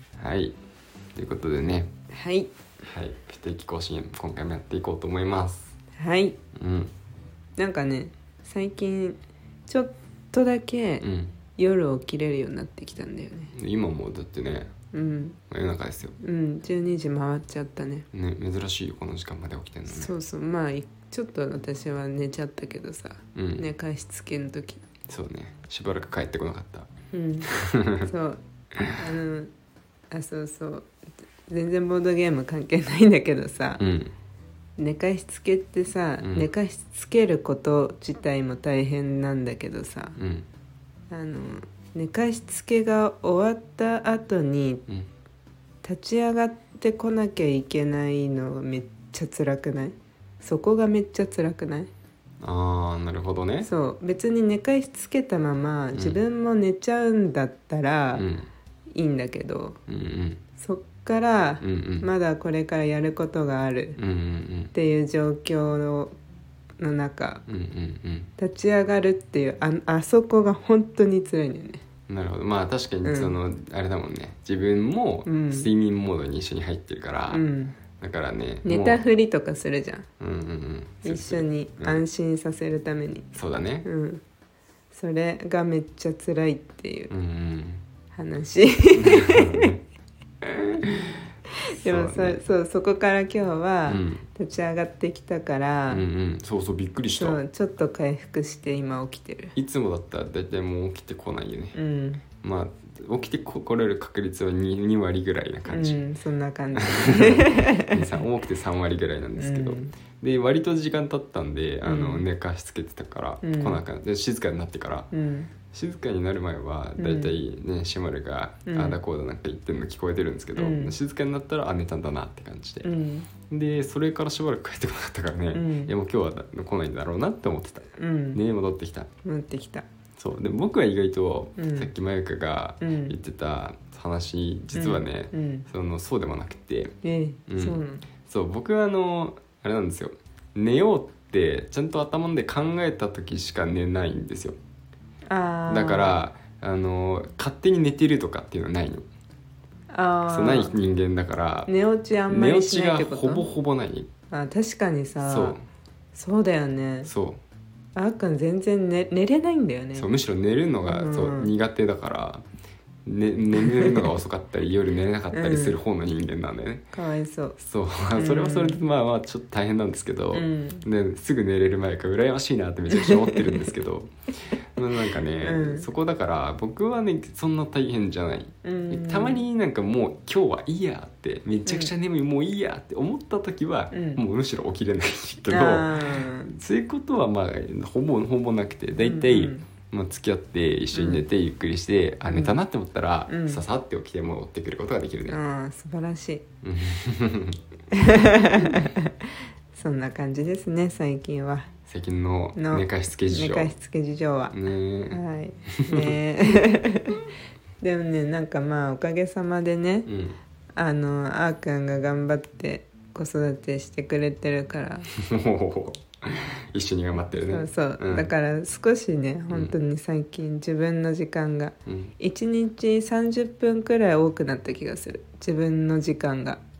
はいということでねはい、はい不定期更新今回もやっていこうと思いますはい、うんなんかね、最近ちょっとだけうん夜起きれるようになってきたんだよね。今もうだってねうん、夜中ですようん、十二時回っちゃったね。ね珍しいよこの時間まで起きてるのねそうそう、まあいちょっと私は寝ちゃったけどさ、うんね加湿器の時。そうねしばらく帰ってこなかったうん、そう、あの、あ、そうそう。全然ボードゲーム関係ないんだけどさ、うん寝かしつけってさ、うん寝かしつけること自体も大変なんだけどさうんあの寝かしつけが終わった後にうん立ち上がってこなきゃいけないのがめっちゃ辛くないそこがめっちゃ辛くないああなるほどねそう別に寝かしつけたままうん自分も寝ちゃうんだったうらんいいんだけど、うんうんそっからうんうんまだこれからやることがあるうんうんっていう状況のの中うんうんうん立ち上がるっていうああそこが本当に辛いんだよねうんなるほどまあ確かうにんその、あれだもんね自分もうん睡眠モードに一緒に入ってるから、うんだからね寝たふりとかするじゃんもううんうんうん一緒にうん安心させるためにそうだねうんそれがめっちゃ辛いっていううんうん 話でもそそうう,、ねそうそこから今日はうん立ち上がってきたかうら、んうんそうそうびっくりしそたうちょっと回復して今起きてるいつもだったら大体もう起きてこないよね、うん、まあ起きてこれる確率は 2, 2割ぐらいなう感じ、ん、そんな感じさ多くて3割ぐらいなんですけど、うんで割と時間経ったんであの、うん寝かしつけてたから、うん来なくなって静かになってから、うん静かになる前はうんだいたいねシマルがあうんーだこうだなんか言ってるの聞こえてるんですけど、うん静かになったらあ寝たんだなって感じでう、んでそれからしばらく帰ってこなかったからね、うんいやもう今日はだ来ないんだろうなって思ってた、うん、ね戻ってきた持ってきたそうで僕は意外と、うんさっきまゆかがう言んってた話実はね、うんうんそのそうでもなくて、ええうんそうなのそう僕はあのあれなんですよ寝ようってちゃんと頭で考えた時しか寝ないんですよあーだからあの勝手に寝てるとかっていうのはないのあーそうない人間だから寝落ちあんま寝り落しちないっがてことほぼほぼないあ確かにさそそうだよねうそあーくん全然寝寝れないんだようねそうむしろ寝るのが、うんそう苦手だから、ね、眠るのが遅かった り夜寝れなかったりする方の人間なんだよね、かわいそうそううんそれはそれでまあまあちょっと大変なんですけど、うんね、すぐ寝れる前から羨ましいなってめちゃくちゃ思ってるんですけ どまあなんかね、うんそこだから僕はねそんな大変じゃない、うんたまになんかもう今日はいいやってめちゃくちゃ眠い、もういいやって思った時は、うんもうむしろ起きれないけど、あーそういうことはまあほぼほぼなくて大体、うんまあ、付き合って一緒に寝てゆっくりして、あ寝たなって思ったら、うんささって起きて戻ってくることができるね。あー素晴らしいそんな感じですね最近は 最近のの寝かしつけ事寝情かしつけ事情はねは いねでもねなんかまあおかげさまでねうん、あのあーくんが頑張って子育てしてくれてるからもう 一緒に頑張ってるねそうそう、んだから少しね本当に最近自分の時間がうん1日30分くらい多くなった気がする自分の時間が